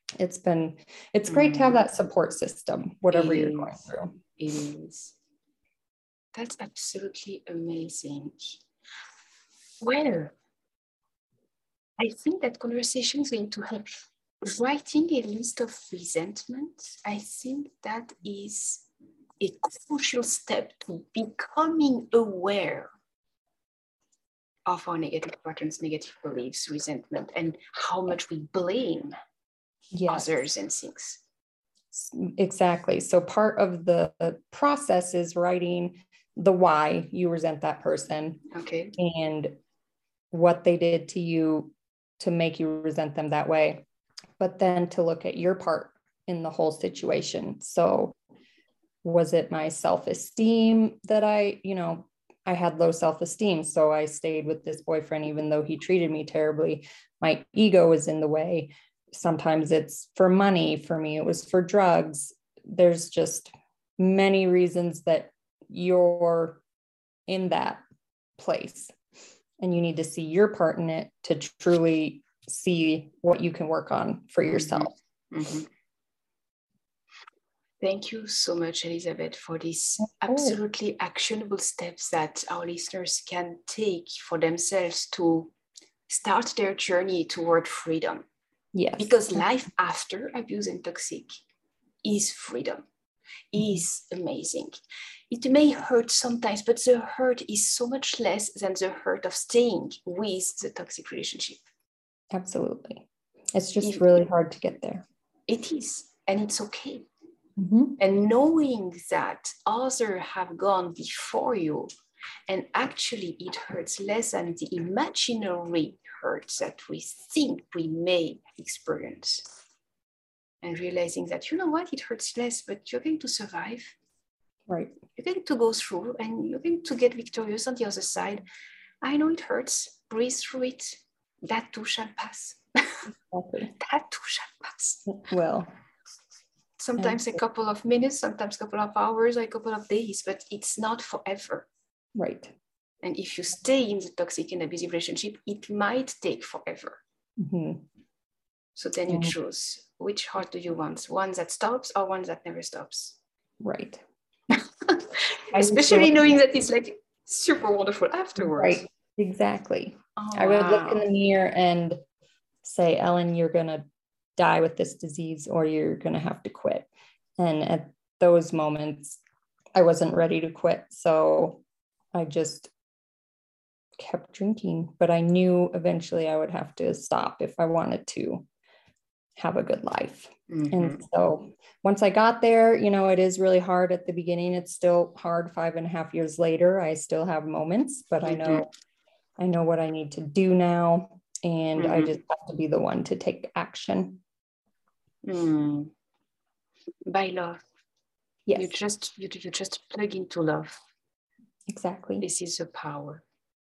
it's been, it's great mm. to have that support system, whatever you're going through. It is. That's absolutely amazing. Well, I think that conversation is going to help. Writing a list of resentment, I think that is a crucial step to becoming aware of our negative patterns, negative beliefs, resentment, and how much we blame yes. others and things. Exactly. So part of the process is writing the why you resent that person. Okay. And what they did to you to make you resent them that way. But then to look at your part in the whole situation. So was it my self-esteem that I, you know, I had low self-esteem. So I stayed with this boyfriend even though he treated me terribly. My ego was in the way sometimes it's for money for me it was for drugs there's just many reasons that you're in that place and you need to see your part in it to truly see what you can work on for mm-hmm. yourself mm-hmm. Thank you so much, Elizabeth, for these absolutely actionable steps that our listeners can take for themselves to start their journey toward freedom. Yes. Because life after abuse and toxic is freedom, is amazing. It may hurt sometimes, but the hurt is so much less than the hurt of staying with the toxic relationship. Absolutely. It's just if, really hard to get there. It is, and it's okay. Mm-hmm. And knowing that others have gone before you, and actually it hurts less than the imaginary hurts that we think we may experience. And realizing that, you know what, it hurts less, but you're going to survive. Right. You're going to go through and you're going to get victorious on the other side. I know it hurts. Breathe through it. That too shall pass. Exactly. that too shall pass. Well, sometimes a couple of minutes, sometimes a couple of hours, a couple of days, but it's not forever. Right. And if you stay in the toxic and abusive relationship, it might take forever. Mm-hmm. So then you mm-hmm. choose which heart do you want? One that stops or one that never stops? Right. Especially knowing that it's like super wonderful afterwards. Right. Exactly. Oh, I would wow. look in the mirror and say, Ellen, you're going to die with this disease or you're going to have to quit. And at those moments, I wasn't ready to quit. So I just kept drinking, but I knew eventually I would have to stop if I wanted to have a good life. Mm-hmm. And so once I got there, you know, it is really hard at the beginning. It's still hard five and a half years later. I still have moments, but mm-hmm. I know I know what I need to do now. And mm-hmm. I just have to be the one to take action. Mm. By love. Yes. You just you, you just plug into love. Exactly. This is a power.